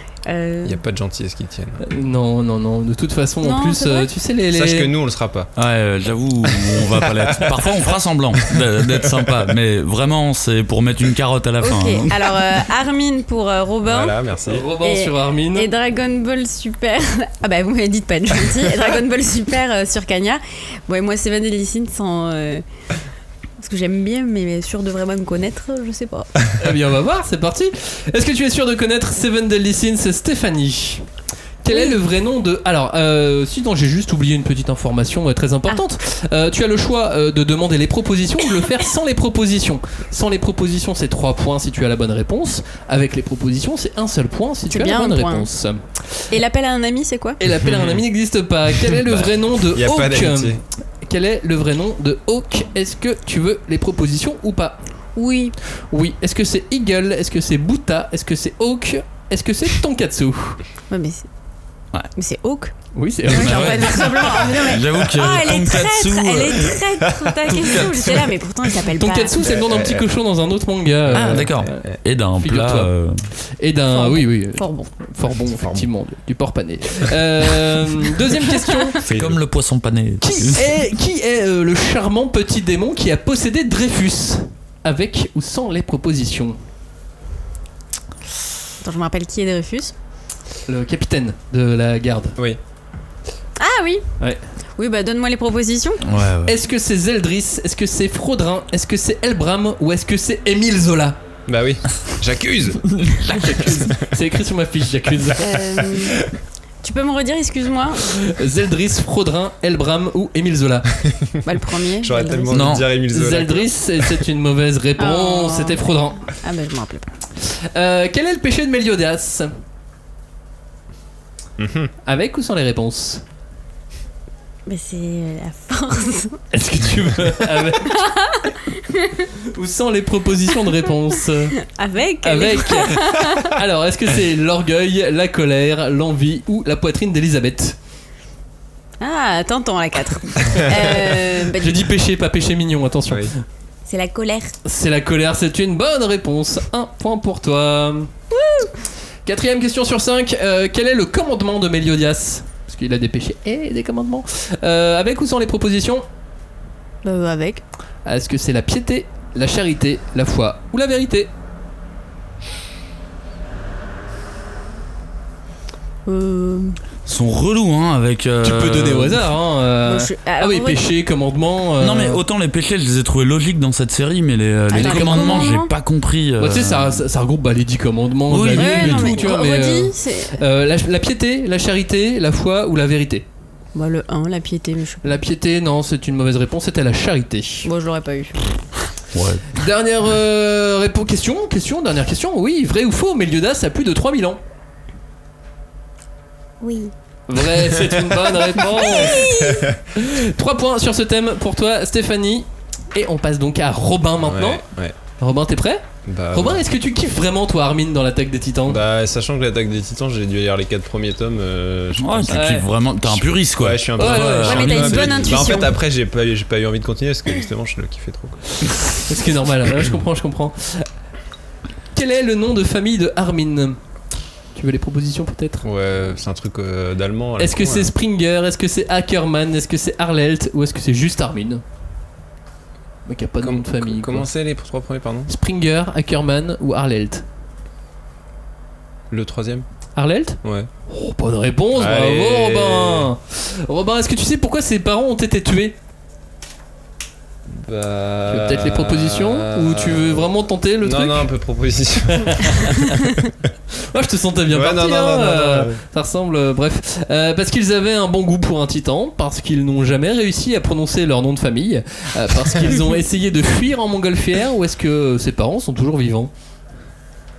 euh, Il n'y a pas de gentil à ce qu'ils tiennent. Euh, Non, non, non, de toute façon, en Non, plus, c'est vrai euh, tu sais, les. les- Sache que nous, on le sera pas. Ouais, euh, j'avoue, on va pas l'être. Parfois, on fera semblant d'a- d'être sympa, mais vraiment, c'est pour mettre une carotte à la fin. hein. Ok. Alors, euh, Armin pour euh, Robin. Voilà, merci. Robin Et- sur Armin. Et Dragon Ball Super. Ah bah vous m'avez dit de pas être gentil. Et Dragon Ball Super euh, sur Kanya. Bon et moi Seven et Lysine sans. euh, parce que j'aime bien, mais sûr de vraiment me connaître, je sais pas. Eh bien, on va voir, c'est parti. Est-ce que tu es sûr de connaître Seven Deadly Sins, Stéphanie quel est le vrai nom de... Alors, euh, sinon j'ai juste oublié une petite information euh, très importante. Ah. Euh, tu as le choix euh, de demander les propositions ou de le faire sans les propositions. Sans les propositions, c'est 3 points si tu as la bonne réponse. Avec les propositions, c'est un seul point si tu C'est as la bien un bonne point. réponse. Et l'appel à un ami, c'est quoi Et l'appel à un ami n'existe pas. Quel est le vrai nom de Il n'y a pas d'amitié. Hawk Quel est le vrai nom de Hawk Est-ce que tu veux les propositions ou pas Oui. oui, est-ce que c'est Eagle Est-ce que c'est Buta Est-ce que c'est Hawk Est-ce que c'est Tonkatsu Ouais, mais c'est. Ouais. Mais c'est Hawk. Oui, c'est Ah Ouais, genre, ouais. ouais, tout simplement. Mais non, mais- J'avoue que Ah, elle est Tonkatsu, traître, elle euh, est traître, ta question. J'étais là, mais pourtant il s'appelle pas. Tonkatsu, c'est le nom d'un petit cochon dans un autre manga. Ah, euh, d'accord. Et d'un plat. Figure-toi. euh, Et d'un. Fort Oui, oui. Fort bon. Fort bon, effectivement. du- Du porc pané. Euh, deuxième question. C'est comme le poisson pané. Qui est, qui est euh, le charmant petit démon qui a possédé Dreyfus Avec ou sans les propositions Attends, je me rappelle qui est Dreyfus. Le capitaine de la garde. Oui. Ah oui Ouais. Oui, bah donne-moi les propositions. Ouais, ouais. Est-ce que c'est Zeldris Est-ce que c'est Fraudrin Est-ce que c'est Elbram Ou est-ce que c'est Émile Zola Bah oui. J'accuse C'est écrit sur ma fiche, j'accuse. Euh, tu peux me redire, excuse-moi Zeldris, Fraudrin, Elbram ou Émile Zola Bah le premier. J'aurais Zeldris. tellement Non. envie de dire Emile Zola. Zeldris, c'est c'est une mauvaise réponse, Oh. c'était Fraudrin. Ah bah je me rappelais pas. Euh, quel est le péché de Méliodas Mhm. Avec ou sans les réponses Mais c'est euh, la force. Est-ce que tu veux avec ou sans les propositions de réponse Avec. elle est- Avec. Alors, est-ce que c'est l'orgueil, la colère, l'envie ou la poitrine d'Elisabeth Ah, t'entends la 4. euh, bah, Je dis péché, pas péché mignon, attention. Oui. C'est la colère. C'est la colère, c'est une bonne réponse. Un point pour toi. Quatrième question sur 5. quel est le commandement de Méliodas Parce qu'il a des péchés et des commandements. Euh, avec ou sans les propositions Bah euh, avec. Est-ce que c'est la piété, la charité, la foi ou la vérité Euh... Ils sont relous, hein, avec. euh, Tu peux donner au hasard. hein, euh. moi, je suis- Ah oui, en vrai, péché, commandement. euh. Non, mais autant les péchés, je les ai trouvés logiques dans cette série, mais les, euh, les Attends, les commandements, j'ai commandements pas compris. euh, Bah, tu sais, ça, ça- ça regroupe bah, les dix commandements, la Oui, oui, Bible Ouais, et non, tout, mais tu vois. redis, mais, euh, c'est. euh, la, la piété, la charité, la foi ou la vérité Bah le 1, la piété, mais je La piété, non, c'est une mauvaise réponse, c'était la charité. Bon, je l'aurais pas eu. Ouais. Dernière euh, répo- question, question, dernière question. Oui, vrai ou faux, Meliodas a plus de 3000 ans. Oui. Vrai, c'est une bonne réponse. Trois points sur ce thème pour toi, Stéphanie. Et on passe donc à Robin maintenant. Ouais, ouais. Robin, t'es prêt Bah, Robin, est-ce que tu kiffes vraiment toi Armin dans l'attaque des titans bah, sachant que l'attaque des titans, j'ai dû lire les 4 premiers tomes. euh, je Ouais, pense. Ah, tu Ouais. kiffes vraiment. T'es un puriste quoi. Ouais, je suis un peu. Ouais, ouais, ouais. je suis Ouais, mais un t'as peu- une bonne Bah, en intuition. fait, après, j'ai pas, j'ai pas eu envie de continuer parce que justement, je le kiffais trop. quoi. C'est ce qui est normal, ouais, je comprends, je comprends. Quel est le nom de famille de Armin Tu veux les propositions peut-être Ouais, c'est un truc euh, d'allemand. à la Est-ce que con, c'est là. Springer Est-ce que c'est Ackerman Est-ce que c'est Arlelt Ou est-ce que c'est juste Armin Mec, y a pas de nom de famille. quoi. Comment c'est les trois premiers, pardon Springer, Ackerman ou Arlelt Le troisième Arlelt Ouais. Oh, bonne réponse, Allez. bravo Robin Robin, est-ce que tu sais pourquoi ses parents ont été tués Bah. Tu veux peut-être les propositions Ou tu veux vraiment tenter le Euh, non, truc Non, un peu proposition. Ah, je te sentais bien Ouais, parti, non, non, hein, non, non, euh, non, ouais. Ça ressemble, euh, bref. Euh, parce qu'ils avaient un bon goût pour un titan, parce qu'ils n'ont jamais réussi à prononcer leur nom de famille, euh, parce qu'ils ont essayé de fuir en montgolfière, ou est-ce que euh, ses parents sont toujours vivants